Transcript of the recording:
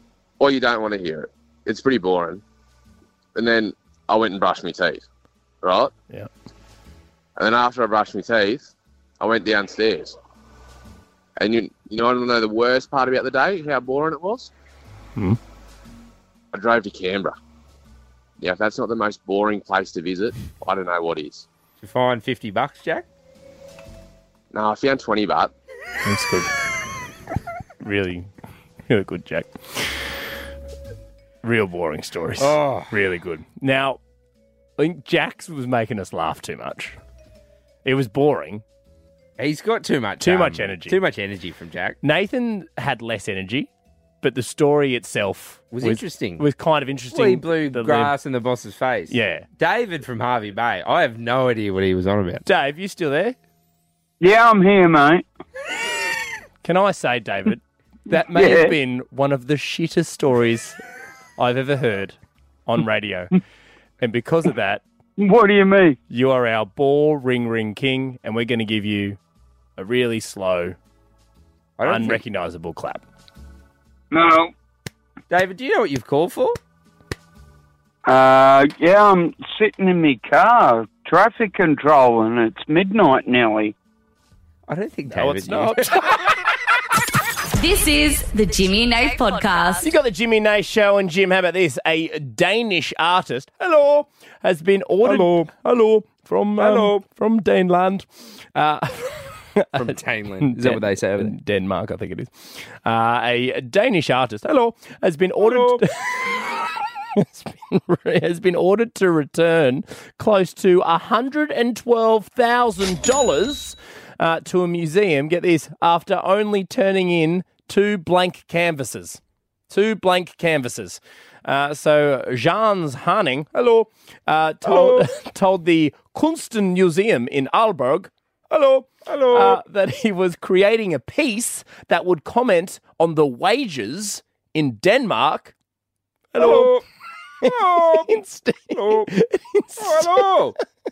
or you don't want to hear it. It's pretty boring. And then I went and brushed my teeth, right? Yeah. And then after I brushed my teeth, I went downstairs. And you, you know, I don't know the worst part about the day, how boring it was. Hmm. I drove to Canberra. Yeah, if that's not the most boring place to visit, I don't know what is. Did you find fifty bucks, Jack? No, I found twenty baht. That's good. really, really good, Jack. Real boring stories. Oh. really good. Now, I think Jack's was making us laugh too much. It was boring. He's got too much. Too um, much energy. Too much energy from Jack. Nathan had less energy, but the story itself Was interesting. Was kind of interesting. Well, he blew The grass in the boss's face. Yeah. David from Harvey Bay. I have no idea what he was on about. Dave, you still there? Yeah, I'm here, mate. Can I say, David, that may Yeah. have been one of the shittest stories I've ever heard on radio. and because of that, what do you mean? You are our ball ring ring king, and we're going to give you a really slow, I don't think- unrecognizable clap. No. David, do you know what you've called for? Uh, yeah, I'm sitting in my car, traffic control, and it's midnight nearly. I don't think No, it's not. This is the Jimmy and Nate podcast. You got the Jimmy Nay show, and Jim, how about this? A Danish artist, hello, has been ordered. Hello, hello from um, Hello. from Daneland. Uh, From Daneland. Is that what they say over there? Denmark, I think it is. Uh, a Danish artist, hello, has been ordered. has been- has been ordered to return close to $112,000 uh, to a museum. Get this, after only turning in two blank canvases. Two blank canvases. Uh, so Jans Hanning, hello, uh, told, told the Kunsten Museum in Aalborg, hello, hello, uh, that he was creating a piece that would comment on the wages in Denmark Hello. instead, instead,